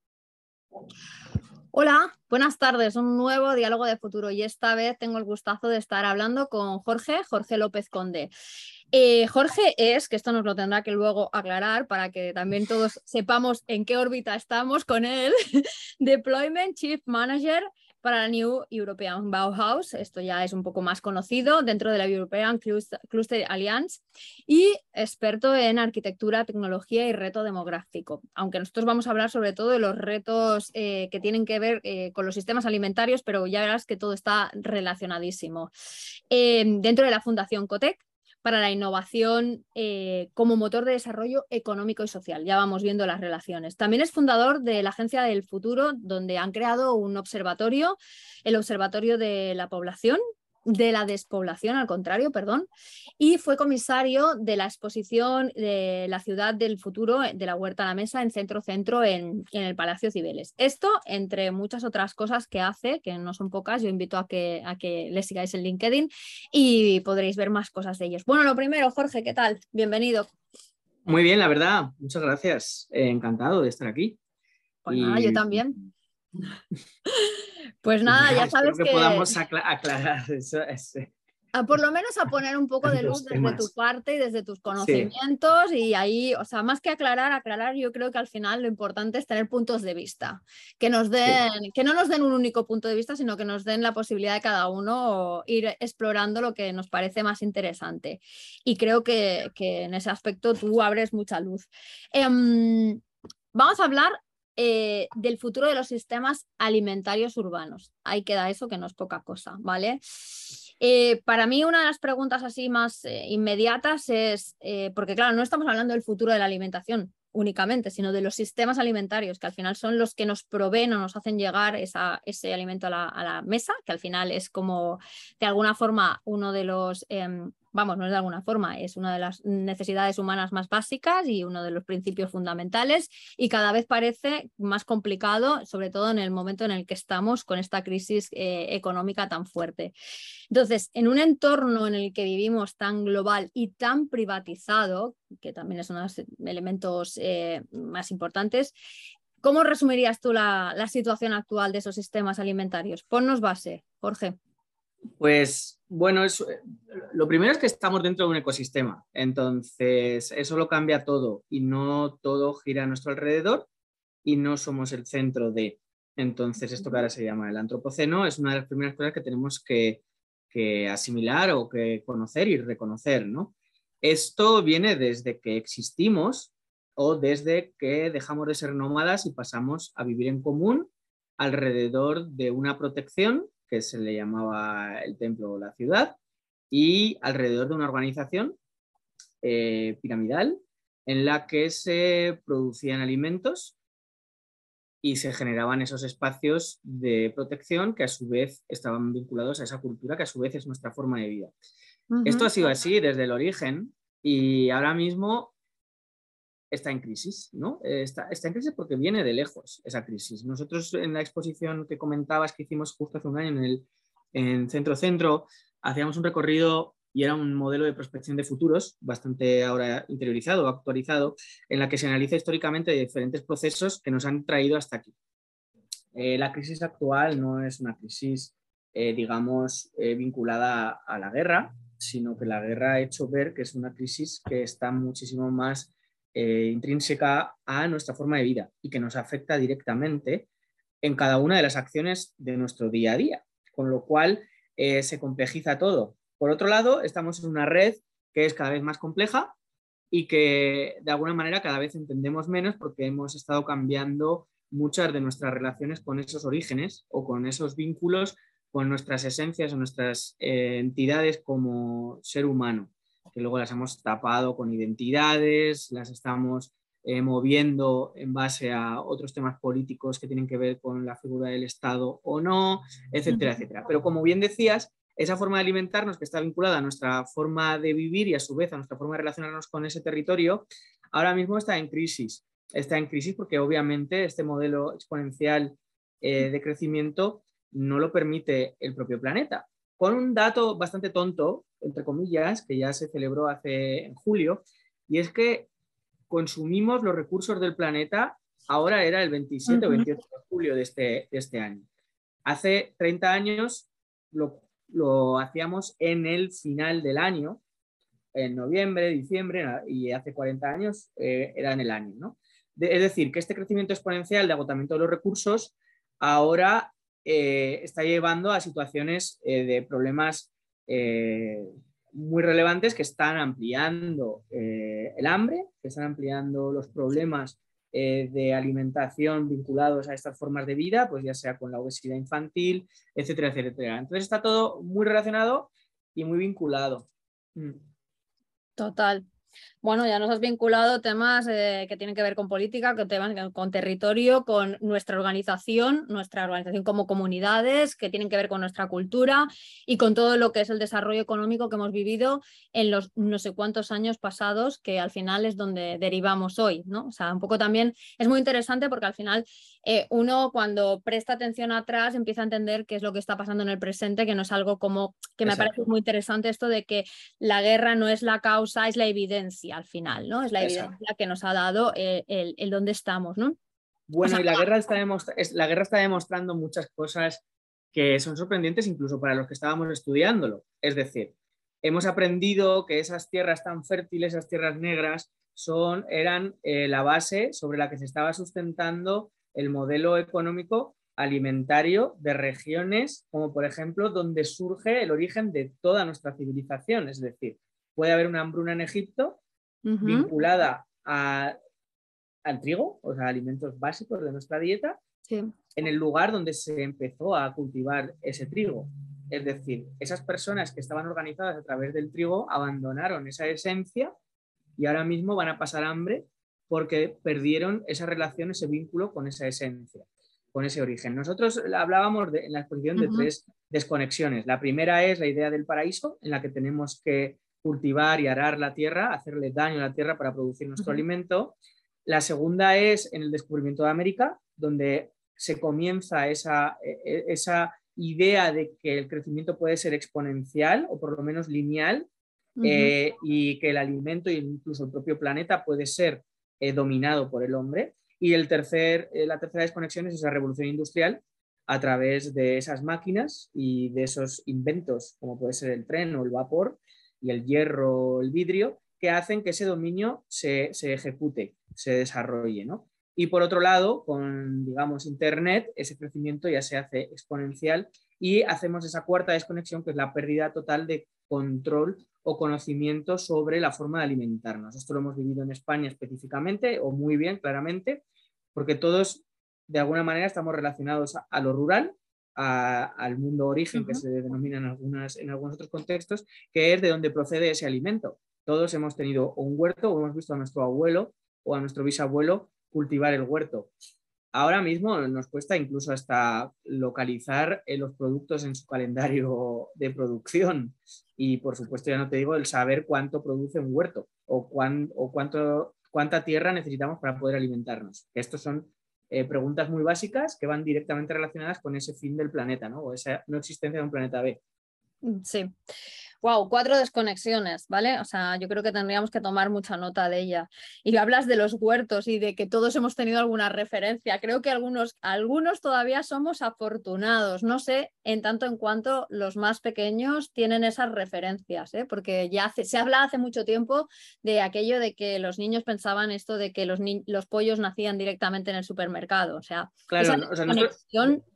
Buenas tardes, un nuevo diálogo de futuro y esta vez tengo el gustazo de estar hablando con Jorge, Jorge López Conde. Eh, Jorge es, que esto nos lo tendrá que luego aclarar para que también todos sepamos en qué órbita estamos con él, Deployment Chief Manager para la New European Bauhaus. Esto ya es un poco más conocido dentro de la European Cluster Alliance y experto en arquitectura, tecnología y reto demográfico. Aunque nosotros vamos a hablar sobre todo de los retos eh, que tienen que ver eh, con los sistemas alimentarios, pero ya verás que todo está relacionadísimo. Eh, dentro de la Fundación Cotec para la innovación eh, como motor de desarrollo económico y social. Ya vamos viendo las relaciones. También es fundador de la Agencia del Futuro, donde han creado un observatorio, el Observatorio de la Población, de la despoblación, al contrario, perdón, y fue comisario de la exposición de la ciudad del futuro de la Huerta a la Mesa en Centro Centro en, el Palacio Cibeles. Esto, entre muchas otras cosas que hace, que no son pocas, yo invito a que, a que le sigáis en LinkedIn y podréis ver más cosas de ellos. Bueno, lo primero, Jorge, ¿qué tal? Bienvenido. Muy bien, la verdad, muchas gracias. Eh, encantado de estar aquí. Pues nada, yo también. Pues nada, ya sabes que, que... podamos aclarar eso. por lo menos a poner un poco de luz desde tu parte y desde tus conocimientos y ahí, o sea, más que aclarar, aclarar, yo creo que al final lo importante es tener puntos de vista, que nos den, que no nos den un único punto de vista, sino que nos den la posibilidad de cada uno ir explorando lo que nos parece más interesante. Y creo que, en ese aspecto tú abres mucha luz. Em, vamos a hablar eh, del futuro de los sistemas alimentarios urbanos. Ahí queda eso, que no es poca cosa, ¿vale? Eh, para mí una de las preguntas así más eh, inmediatas es, porque claro, no estamos hablando del futuro de la alimentación únicamente, sino de los sistemas alimentarios, que al final son los que nos proveen o nos hacen llegar ese alimento a la, a la, mesa, que al final es como de alguna forma uno de los em, vamos, no es de alguna forma, es una de las necesidades humanas más básicas y uno de los principios fundamentales y cada vez parece más complicado, sobre todo en el momento en el que estamos con esta crisis eh, económica tan fuerte. Entonces, en un entorno en el que vivimos tan global y tan privatizado, que también es uno de los elementos eh, más importantes, ¿cómo resumirías tú la, la situación actual de esos sistemas alimentarios? Ponnos base, Jorge. Pues bueno, eh, lo primero es que estamos dentro de un ecosistema, entonces eso lo cambia todo y no todo gira a nuestro alrededor y no somos el centro de. Entonces esto que ahora se llama el antropoceno es una de las primeras cosas que tenemos que, asimilar o que conocer y reconocer, ¿no? Esto viene desde que existimos o desde que dejamos de ser nómadas y pasamos a vivir en común alrededor de una protección que se le llamaba el templo o la ciudad, y alrededor de una organización eh, piramidal en la que se producían alimentos y se generaban esos espacios de protección que a su vez estaban vinculados a esa cultura que a su vez es nuestra forma de vida. Esto ha sido así desde el origen y ahora mismo está en crisis, ¿no? Está, está, en crisis porque viene de lejos esa crisis. Nosotros en la exposición que comentabas que hicimos justo hace un año en el en Centro Centro, hacíamos un recorrido y era un modelo de prospección de futuros bastante ahora interiorizado, actualizado, en la que se analiza históricamente diferentes procesos que nos han traído hasta aquí. Eh, la crisis actual no es una crisis, eh, digamos, eh, vinculada a la guerra, sino que la guerra ha hecho ver que es una crisis que está muchísimo más eh, intrínseca a nuestra forma de vida y que nos afecta directamente en cada una de las acciones de nuestro día a día, con lo cual eh, se complejiza todo. Por otro lado, estamos en una red que es cada vez más compleja y que de alguna manera cada vez entendemos menos porque hemos estado cambiando muchas de nuestras relaciones con esos orígenes o con esos vínculos con nuestras esencias o nuestras eh, entidades como ser humano que luego las hemos tapado con identidades, las estamos eh, moviendo en base a otros temas políticos que tienen que ver con la figura del Estado o no, etcétera, etcétera. Pero como bien decías, esa forma de alimentarnos que está vinculada a nuestra forma de vivir y a su vez a nuestra forma de relacionarnos con ese territorio, ahora mismo está en crisis. Está en crisis porque obviamente este modelo exponencial eh, de crecimiento no lo permite el propio planeta con un dato bastante tonto, entre comillas, que ya se celebró hace en julio, y es que consumimos los recursos del planeta, ahora era el 27 o 28 de julio de este, de este año. Hace 30 años lo, hacíamos en el final del año, en noviembre, diciembre, y hace 40 años eh, era en el año. ¿no? es decir, que este crecimiento exponencial de agotamiento de los recursos ahora eh, está llevando a situaciones eh, de problemas muy relevantes que están ampliando el hambre, que están ampliando los problemas eh, de alimentación vinculados a estas formas de vida, pues ya sea con la obesidad infantil, etcétera, etcétera. Entonces está todo muy relacionado y muy vinculado. Mm. Total. Bueno, ya nos has vinculado temas eh, que tienen que ver con política, con temas con territorio, con nuestra organización, nuestra organización como comunidades, que tienen que ver con nuestra cultura y con todo lo que es el desarrollo económico que hemos vivido en los no sé cuántos años pasados, que al final es donde derivamos hoy, ¿no? O sea, un poco también es muy interesante porque al final eh, uno cuando presta atención atrás empieza a entender qué es lo que está pasando en el presente, que no es algo como que me parece muy interesante esto de que la guerra no es la causa, es la evidencia al final, ¿no? Es la evidencia que nos ha dado eh, el, el, dónde estamos, ¿no? Bueno, y la guerra, está la guerra está demostrando muchas cosas que son sorprendentes incluso para los que estábamos estudiándolo. Es decir, hemos aprendido que esas tierras tan fértiles, esas tierras negras, son, eran eh, la base sobre la que se estaba sustentando el modelo económico alimentario de regiones como por ejemplo donde surge el origen de toda nuestra civilización. Es decir, puede haber una hambruna en Egipto vinculada al trigo, o sea, alimentos básicos de nuestra dieta, en el lugar donde se empezó a cultivar ese trigo. Es decir, esas personas que estaban organizadas a través del trigo abandonaron esa esencia y ahora mismo van a pasar hambre porque perdieron esa relación, ese vínculo con esa esencia, con ese origen. Nosotros hablábamos de, en la exposición de tres desconexiones. La primera es la idea del paraíso, en la que tenemos que cultivar y arar la tierra, hacerle daño a la tierra para producir nuestro alimento. La segunda es en el descubrimiento de América, donde se comienza esa, e, e, esa idea de que el crecimiento puede ser exponencial o por lo menos lineal eh, y que el alimento e incluso el propio planeta puede ser eh, dominado por el hombre. Y el tercer, eh, la tercera desconexión es esa revolución industrial a través de esas máquinas y de esos inventos, como puede ser el tren o el vapor, y el hierro, el vidrio, que hacen que ese dominio se, ejecute, se desarrolle. ¿no? Y por otro lado, con, digamos, Internet, ese crecimiento ya se hace exponencial y hacemos esa cuarta desconexión, que es la pérdida total de control o conocimiento sobre la forma de alimentarnos. Esto lo hemos vivido en España específicamente, o muy bien, claramente, porque todos, de alguna manera, estamos relacionados a lo rural al mundo origen, que se denomina en, algunas, en algunos otros contextos, que es de donde procede ese alimento. Todos hemos tenido un huerto o hemos visto a nuestro abuelo o a nuestro bisabuelo cultivar el huerto. Ahora mismo nos cuesta incluso hasta localizar eh, los productos en su calendario de producción. Y por supuesto, ya no te digo el saber cuánto produce un huerto o, o cuánto, cuánta tierra necesitamos para poder alimentarnos. Estos son eh, preguntas muy básicas que van directamente relacionadas con ese fin del planeta, ¿no? O esa no existencia de un planeta B. Mm, sí. Wow, cuatro desconexiones, ¿vale? O sea, yo creo que tendríamos que tomar mucha nota de ella. Y hablas de los huertos y de que todos hemos tenido alguna referencia. Creo que algunos, algunos todavía somos afortunados. No sé en tanto en cuanto los más pequeños tienen esas referencias, ¿eh? porque ya se habla hace mucho tiempo de aquello de que los niños pensaban esto de que los, los pollos nacían directamente en el supermercado. O sea, claro, o sea nosotros,